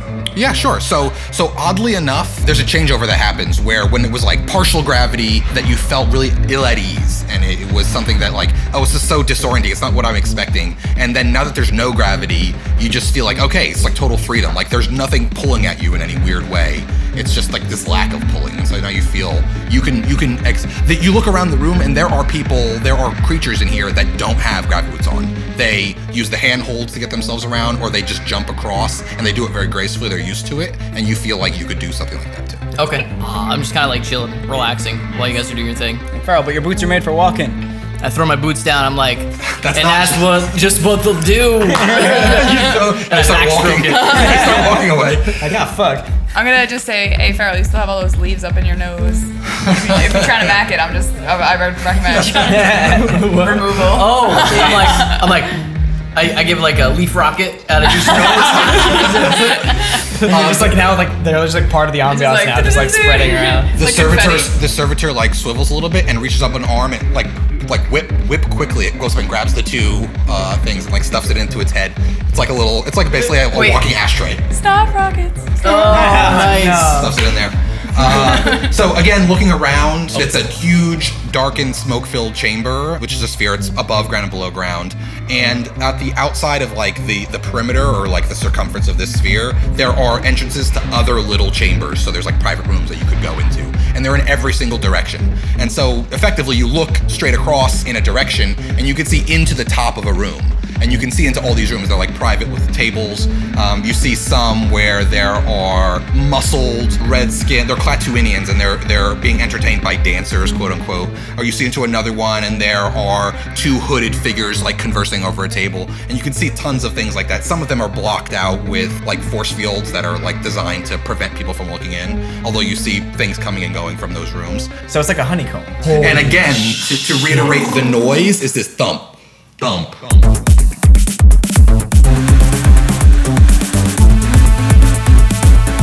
Yeah, sure. So, so oddly enough, there's a changeover that happens where when it was like partial gravity, that you felt really ill at ease, and it, it was something that like, oh, this is so disorienting. It's not what I'm expecting. And then now that there's no gravity, you just feel like okay, it's like total freedom. Like there's nothing pulling at you in any weird way. It's just like this lack of pulling. So now you feel you can you can ex- that you look around the room and there are people, there are creatures in here that don't have gravity boots on. They use the handholds to get themselves around, or they just jump across and they do it very gracefully. They're used to it, and you feel like you could do something like that too. Okay. Aw, Uh, I'm just kind of like chilling, relaxing while you guys are doing your thing. Farrell, but your boots are made for walking. I throw my boots down. I'm like, and not- that's what just what they'll do. So they start Max walking. they start walking away. Like, ah, fuck. I'm gonna just say, hey Farrell, you still have all those leaves up in your nose. if, you, are trying to back it, I'm just, I, I recommend removal. oh, I'm like, I'm like. I, I give like a leaf rocket out of your just like now, like they're just like part of the ambiance like- now, just like spreading around. The Like servitor, confetti. the servitor, like swivels a little bit and reaches up an arm and like, like whip, whip quickly. It goes up and grabs the two uh, things and like stuffs it into its head. It's like a little. It's like basically a, a Wait. walking ashtray. Stop rockets. Oh, Oh. nice. stuffs it in there. Uh, so again, looking around, it's a huge, darkened, smoke-filled chamber, which is a sphere. It's above ground and below ground. And at the outside of like the the perimeter or like the circumference of this sphere, there are entrances to other little chambers. So there's like private rooms that you could go into, and they're in every single direction. And so effectively, you look straight across in a direction, and you can see into the top of a room and you can see into all these rooms. They're like private with tables. Um, you see some where there are muscled red skin. They're Clatuinians, and they're they're being entertained by dancers, quote unquote. Or you see into another one, and there are two hooded figures like conversing over a table, and you can see tons of things like that. Some of them are blocked out with like force fields that are like designed to prevent people from looking in. Although you see things coming and going from those rooms. So it's like a honeycomb. And again, to, to reiterate, the noise is this thump, thump.